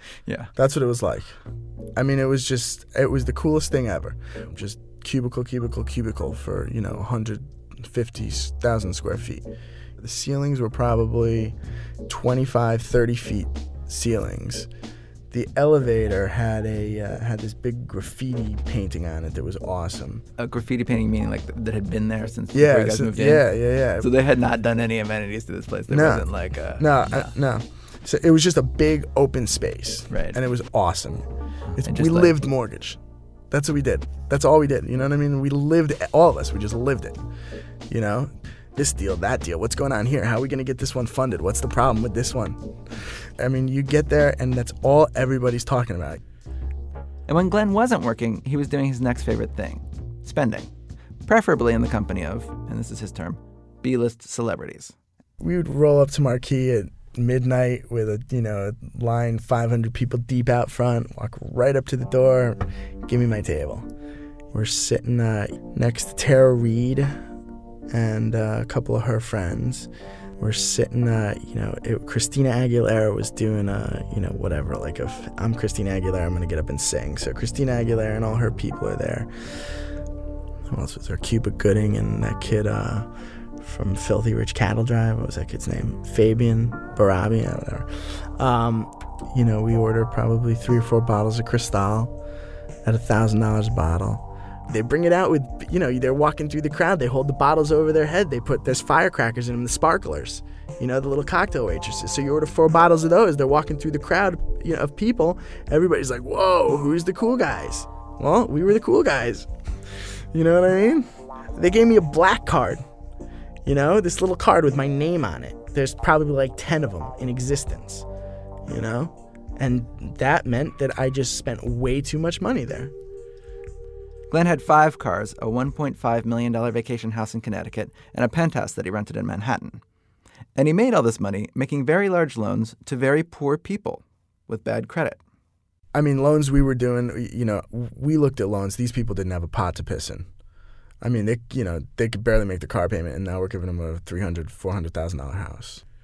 Yeah. That's what it was like. I mean, it was just, it was the coolest thing ever. Just cubicle, cubicle, cubicle for, you know, 150,000 square feet. The ceilings were probably 25, 30 feet ceilings. The elevator had a uh, had this big graffiti painting on it that was awesome. A graffiti painting meaning like that had been there since yeah, you guys so, moved in. Yeah, yeah, yeah. So they had not done any amenities to this place. There no, wasn't like a no, no. Uh, no. So it was just a big open space, right? And it was awesome. we like, lived mortgage. That's what we did. That's all we did. You know what I mean? We lived, all of us, we just lived it. You know? This deal, that deal. What's going on here? How are we going to get this one funded? What's the problem with this one? I mean, you get there and that's all everybody's talking about. And when Glenn wasn't working, he was doing his next favorite thing spending. Preferably in the company of, and this is his term, B list celebrities. We would roll up to Marquee at midnight with a you know line 500 people deep out front walk right up to the door give me my table we're sitting uh, next to tara reid and uh, a couple of her friends we're sitting uh, you know it, christina aguilera was doing a you know whatever like if i'm christina aguilera i'm gonna get up and sing so christina aguilera and all her people are there who else was there cuba gooding and that kid uh, from Filthy Rich Cattle Drive. What was that kid's name? Fabian Basabe. I don't know. Um, you know, we order probably three or four bottles of Cristal at a thousand dollars a bottle. They bring it out with, you know, they're walking through the crowd. They hold the bottles over their head. They put there's firecrackers in them, the sparklers, you know, the little cocktail waitresses. So you order four bottles of those. They're walking through the crowd, you know, of people. Everybody's like, "Whoa, who's the cool guys?" Well, we were the cool guys. You know what I mean? They gave me a black card. You know, this little card with my name on it. There's probably like 10 of them in existence. You know? And that meant that I just spent way too much money there. Glenn had five cars, a $1.5 million vacation house in Connecticut, and a penthouse that he rented in Manhattan. And he made all this money making very large loans to very poor people with bad credit. I mean, loans we were doing, you know, we looked at loans. These people didn't have a pot to piss in. I mean, they, you know, they could barely make the car payment, and now we're giving them a three hundred, four hundred thousand dollar house.